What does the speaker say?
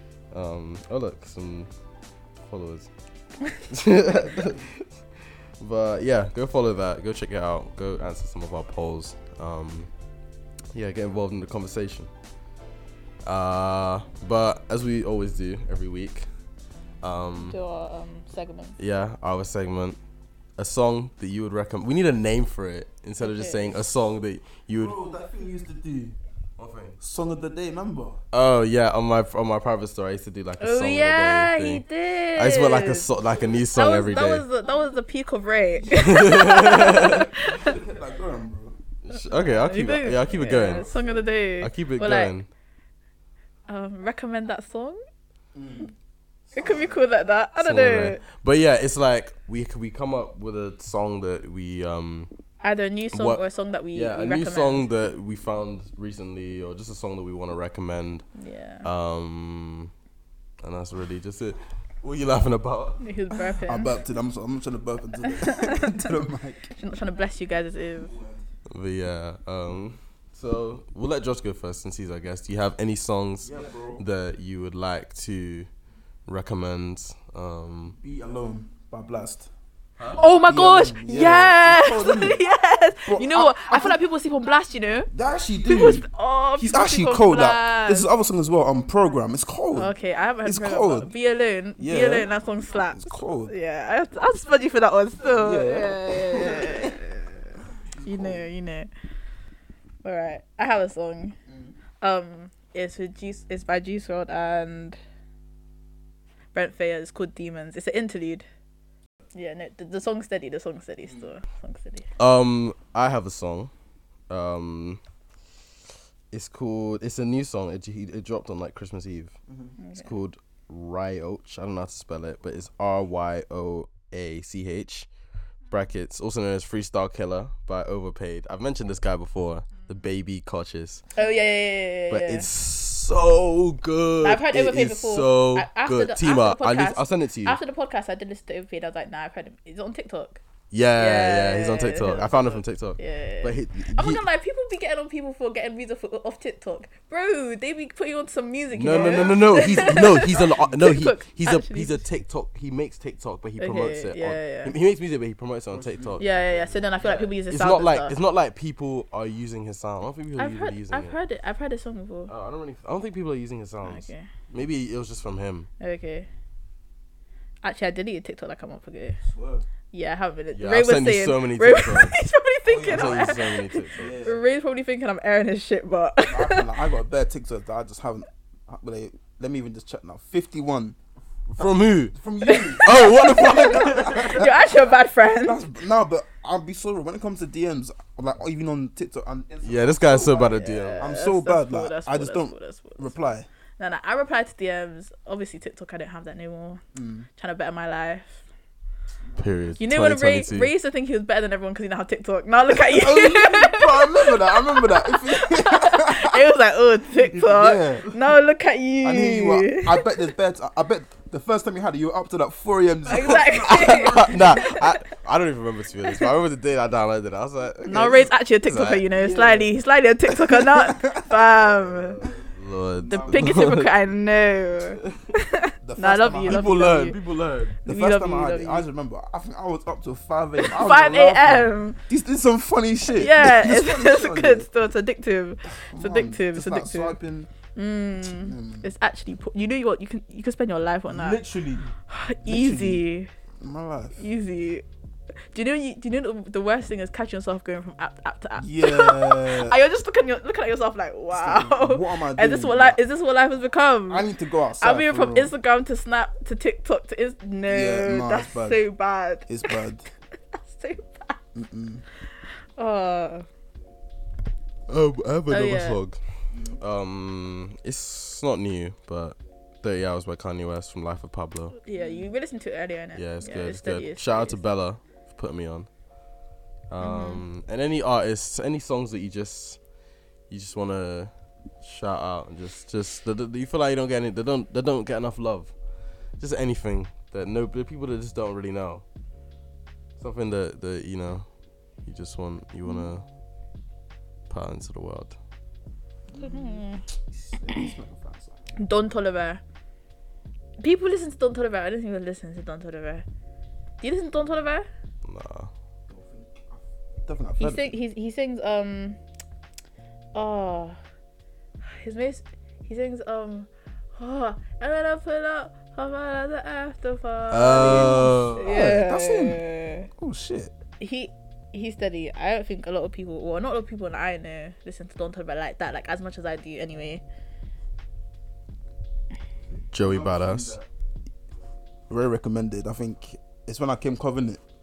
Um, oh look, some followers. but yeah, go follow that. Go check it out. Go answer some of our polls. Um, yeah, get involved in the conversation. Uh, but as we always do every week, um, Do our um, segment. yeah, our segment. A song that you would recommend. We need a name for it instead of just Okay. saying a song that you would. Bro, that thing you used to do. What thing? Song of the day, remember? Oh yeah, on my on my private story, I used to do like a Oh song. of the yeah, day he thing. did. I used to put like a so- like a new that song was, every that day. was the, that was the peak of Ray. Like, go on, bro. Sh- okay, I'll keep it. Yeah, I'll keep it going. Song of the day. I'll keep it We're like, going. um, recommend that song. It could be called like that. I don't Something know. like that. But yeah, it's like we c- we come up with a song that we um Either a new song What- or a song that we, yeah we a recommend. new song that we found recently or just a song that we want to recommend Yeah. um and that's really just it. What are you laughing about? He was burping. I burped it. I'm, so, I'm not trying to burp into the, into the mic. She's not trying to bless you guys as if. But yeah, um, so we'll let Josh go first since he's our guest. Do you have any songs that you would like to recommend? Um, Be Alone by Blast. Oh my Yeah, gosh! yeah. Yes! Oh, really? yes! Bro, you know I- what? I, feel like people sleep on blast, you know? They actually People do. s- oh, He's people actually sleep on cold. Like, Blast. this is other song as well on program. It's cold. Okay, I haven't heard It's Program, cold. but Be Alone. Be Yeah. Alone, that song slaps. It's cold. Yeah, I, I'll spud you for that one still. Yeah. Yeah, yeah, yeah, yeah. you know, you know. All right, I have a song. Mm, Um, it's with Juice. It's by Juice World and Brent Faiyaz. It's called Demons. It's an interlude. Yeah, no, the, the song's steady. The song's steady still. Mm. Song's steady. um, I have a song. Um, it's called. It's a new song. It, he- it dropped on like Christmas Eve. It's called Ryoch. I don't know how to spell it, but it's R Y O A C H. Brackets, also known as Freestyle Killer by Overpaid. I've mentioned this guy before, the baby conscious. Oh yeah, yeah, yeah, yeah. but yeah. it's so good. I've heard It Overpaid is before. So A- after good. the- Tima, after the I need, podcast- I'll send it to you. after the podcast, I did listen to Overpaid. I was like, nah, I've heard him. He's on TikTok. yeah, yeah, Yeah, he's on yeah, TikTok. yeah, I found him from TikTok. Yeah. But he, I'm he- not gonna lie, people be getting on people for getting views off, off TikTok, bro. They be putting on some music. no, you no, know? no, no, no. He's no, he's an uh, no. He, TikTok, he's a actually. he's a TikTok. He makes TikTok, but he promotes it. yeah, on, yeah. He, he makes music, but he promotes it on TikTok. Yeah, yeah, yeah. So then I feel like people use the It's sound. not and like stuff. it's not like people are using his sound. I don't think people are I've really heard, using I've it. heard it. I've heard this song before. Uh, I don't really. I don't think people are using his sounds. Okay, Maybe it was just from him. okay. Actually, I deleted TikTok like a month ago. Swear. Yeah, I haven't. been- Yeah, Ray I've was sent you saying. so many Ray, Ray's TikToks. probably thinking. I've I'm, sent you so many TikToks. Ray's probably thinking I'm airing his shit, but I, feel like I got bare TikToks that I just haven't. But they, let me even just check now. 51 From who? from you. Oh, what the fuck? you're actually a bad friend. That's no, but I'll be sorry when it comes to DMs, like even on TikTok and Instagram, Yeah, this guy's so bad at DMs. I'm That's- so that's bad. cool, like that's I cool, just that's don't cool, that's cool, that's cool. reply. No, no, I reply to DMs. Obviously, TikTok, I don't have that anymore. Trying to better my life. Period. You know when Ray, 2022. Ray used to think he was better than everyone because he now had TikTok. Now look at you. Oh, yeah, bro, I remember that. I remember that. If it- it was like, oh, TikTok. Yeah. Now look at you. I knew you were. I bet there's better. I bet the first time you had it, you were up to like 4 a.m. Exactly. nah, I, I don't even remember to be honest. But I remember the day I downloaded it. I was like, okay, Now Ray's actually a TikToker, Right. you know, slightly, he's slightly a TikToker, not fam. Lord. The biggest hypocrite I know. The Nah, I first love time you, I- love people you, learn. love you. People learn. The We first love time you, I love had it, you. I just remember. I think I was up till 5 a.m. I 5 was laughing. a.m. This this is some funny shit. Yeah, This it's, is funny it's shit on good there. still. It's addictive. It's Come on, addictive. It's just like addictive. swiping. Mm. Mm. It's actually po- you know what you can you can spend your life on that. Literally, Easy, my life. easy. Do you know you, do you know the worst thing is catching yourself going from app to app to app? Yeah. And you're just looking your, looking at yourself like, It's like, wow. What am I doing? Is this what life? Is this what life has become? I need to go outside. I mean, for from real. Instagram to Snap to TikTok to is no, Yeah, nah, that's it's bad. so bad. It's bad. That's so bad. Oh, Um, I have another yeah. song. Um, it's not new, but 30 Hours by Kanye West from Life of Pablo. yeah, you we listened to it earlier, innit? Yeah, it's good. It's good. steady, it's Shout out to steady, Bella for putting me on. Um, and any artists, any songs that you just you just want to shout out and just just that- that you feel like you don't get any, they don't they don't get enough love. Just anything that no the people that just don't really know. Something that that you know you just want you want to put out into the world. Mm. Don Toliver. People listen to Don Toliver. I don't even listen to Don Toliver. Do you listen to Don Toliver? Nah. Definitely. He I've heard sing, he's, he sings um oh his most he sings um oh and then I pull up I'm out of the after party. Oh. yeah. that's him. it. Oh shit. He he's steady. I don't think a lot of people, well, not a lot of people that I know, listen to Don't Talk About It like that, like as much as I do anyway. Joey Badass. Very recommended. I think it's when I came covering it